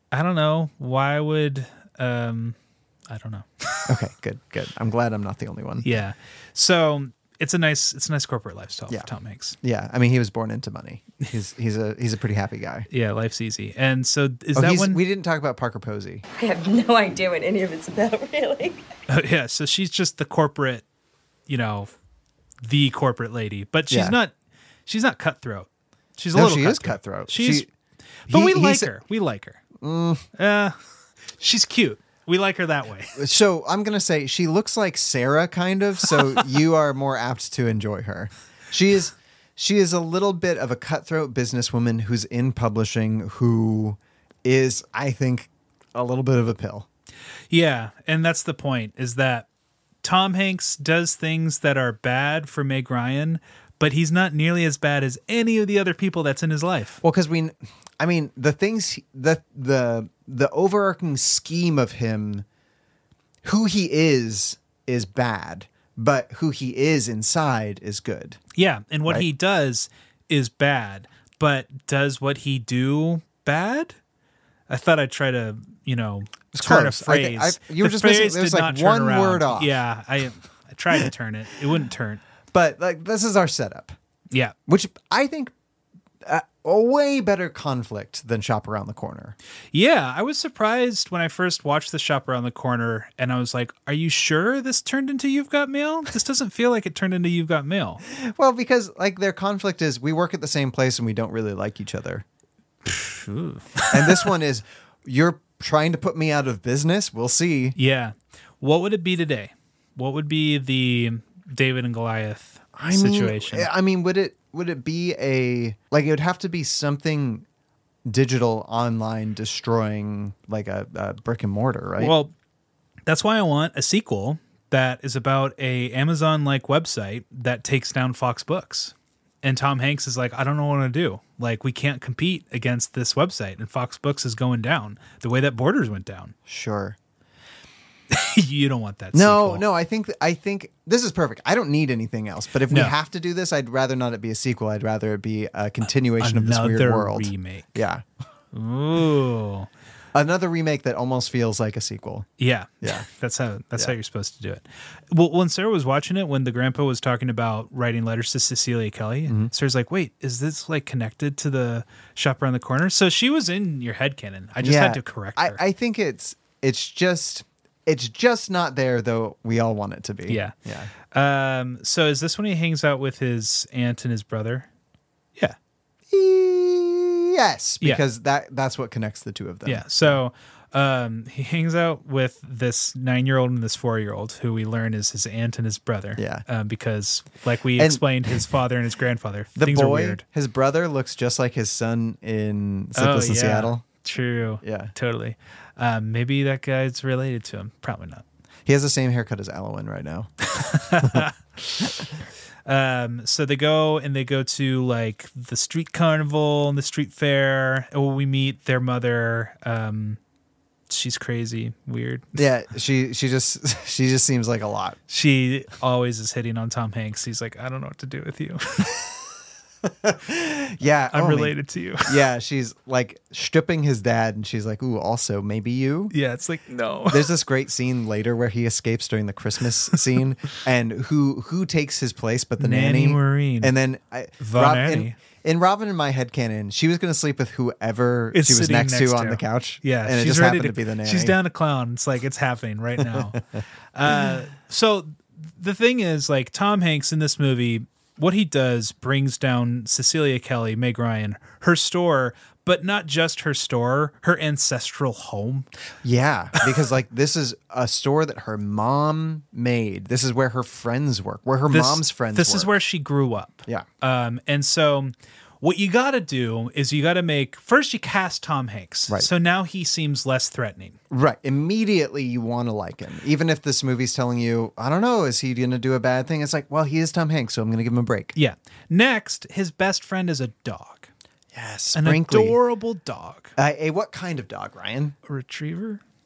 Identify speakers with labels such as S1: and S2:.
S1: I don't know. Why would? Um, I don't know.
S2: Okay, good, good. I'm glad I'm not the only one.
S1: Yeah. So it's a nice, it's a nice corporate lifestyle
S2: Yeah.
S1: for Tom Hanks.
S2: Yeah, I mean, he was born into money. He's he's a he's a pretty happy guy.
S1: Yeah, life's easy. And so is
S2: oh,
S1: that
S2: he's-
S1: one?
S2: we didn't talk about Parker Posey.
S3: I have no idea what any of it's about, really.
S1: Oh, yeah. So she's just the corporate, you know, the corporate lady, but she's
S2: Yeah.
S1: not. She's not cutthroat. She's a
S2: No,
S1: little.
S2: she is
S1: cutthroat.
S2: cutthroat.
S1: She's.
S2: She- he-
S1: but
S2: Mm.
S1: we
S2: he
S1: like
S2: sa-
S1: her. We like her. Uh, She's cute. We like her that way.
S2: So I'm gonna say she looks like Sarah, kind of. So you are more apt to enjoy her. She is she is a little bit of a cutthroat businesswoman who's in publishing, who is, I think, a little bit of a pill.
S1: Yeah, and that's the point is that Tom Hanks does things that are bad for Meg Ryan, but he's not nearly as bad as any of the other people that's in his life.
S2: Well, because we, I mean, the things he- the the the overarching scheme of him, who he is, is bad, but who he is inside is good.
S1: Yeah, and what
S2: Right.
S1: he does is bad, but does what he do bad? I thought I'd try to, you know,
S2: It's
S1: turn
S2: close.
S1: a
S2: I thi-
S1: phrase.
S2: I- you were
S1: The
S2: just missing-
S1: phrase
S2: there was,
S1: did
S2: like,
S1: not turn
S2: one
S1: around.
S2: word off.
S1: Yeah, I I tried to turn it. It wouldn't turn.
S2: But like this is our setup,
S1: Yeah.
S2: which I think uh, a way better conflict than Shop Around the Corner.
S1: Yeah, I was surprised when I first watched the shop around the corner and I was like, "Are you sure this turned into You've Got Mail? This doesn't feel like it turned into You've Got Mail."
S2: Well, because like their conflict is we work at the same place and we don't really like each other. and this one is you're trying to put me out of business. We'll see.
S1: Yeah. What would it be today? What would be the David and Goliath
S2: I mean,
S1: situation?
S2: I mean, would it would it be a like it would have to be something digital online destroying like a, a brick and mortar, right?
S1: Well, that's why I want a sequel that is about a Amazon like website that takes down Fox Books. And Tom Hanks is like, I don't know what to do. Like, we can't compete against this website, and Fox Books is going down the way that Borders went down.
S2: Sure.
S1: you don't want that.
S2: no,
S1: sequel.
S2: no. I think th- I think this is perfect. I don't need anything else. But if
S1: No.
S2: we have to do this, I'd rather not it be a sequel. I'd rather it be a continuation of this weird
S1: Another
S2: world
S1: remake.
S2: Yeah.
S1: Ooh.
S2: Another remake that almost feels like a sequel.
S1: Yeah,
S2: Yeah.
S1: That's how that's how
S2: Yeah.
S1: you're supposed to do it. Well, when Sarah was watching it, when the grandpa was talking about writing letters to Cecilia Kelly,
S2: Mhm.
S1: Sarah's like, "Wait, is this like connected to the shop around the corner?" So she was in your head canon. I just
S2: Yeah.
S1: had to correct.
S2: I, I think it's it's just it's just not there though. We all want it to be.
S1: Yeah.
S2: Yeah.
S1: Um. So is this when he hangs out with his aunt and his brother?
S2: Yes,
S1: Yeah.
S2: because that that's what connects the two of them.
S1: Yeah. So um, he hangs out with this nine year old and this four year old, who we learn is his aunt and his brother.
S2: Yeah.
S1: Um, because, like we
S2: And-
S1: explained, his father and his grandfather,
S2: The
S1: things are
S2: boy,
S1: weird.
S2: his brother, looks just like his son in Sleepless in
S1: Oh, yeah.
S2: Seattle.
S1: True.
S2: Yeah.
S1: Totally. Um, maybe that guy's related to him. Probably not.
S2: He has the same haircut as Alwyn right now.
S1: Um, so they go and they go to like the street carnival and the street fair. Oh, we meet their mother. Um, she's crazy, weird.
S2: yeah, she she just she just seems like a lot.
S1: She always is hitting on Tom Hanks. He's like, I don't know what to do with you.
S2: Yeah,
S1: I'm
S2: oh, man.
S1: related to you.
S2: yeah, she's like stripping his dad, and she's like, "Ooh, also maybe you."
S1: Yeah, it's like no.
S2: There's this great scene later where he escapes during the Christmas scene, and who who takes his place but the
S1: Nanny
S2: nanny,
S1: Maureen.
S2: and then I,
S1: The
S2: in,
S1: nanny.
S2: in Robin and my head canon, she was going to sleep with whoever
S1: It's
S2: she was
S1: sitting
S2: next, to,
S1: next
S2: on the couch.
S1: Yeah,
S2: and it
S1: she's
S2: just
S1: ready
S2: happened to, be the nanny.
S1: She's down to clown. It's like it's happening right now. uh, so the thing is, like Tom Hanks in this movie, what he does brings down Cecilia Kelly, Meg Ryan, her store, but not just her store, her ancestral home.
S2: Yeah, because like this is a store that her mom made. This is where her friends work, where her
S1: This-
S2: mom's friends.
S1: This
S2: work.
S1: is where she grew up.
S2: Yeah.
S1: Um, and so what you got to do is you got to make first you cast Tom Hanks.
S2: Right.
S1: So now he seems less threatening.
S2: Right. Immediately you want to like him. Even if this movie's telling you, I don't know, is he going to do a bad thing? It's like, well, he is Tom Hanks, so I'm going to give him a break.
S1: Yeah. Next, his best friend is a dog.
S2: Yes.
S1: An
S2: Sprinkly.
S1: adorable dog.
S2: Uh, a what kind of dog, Ryan?
S1: A retriever?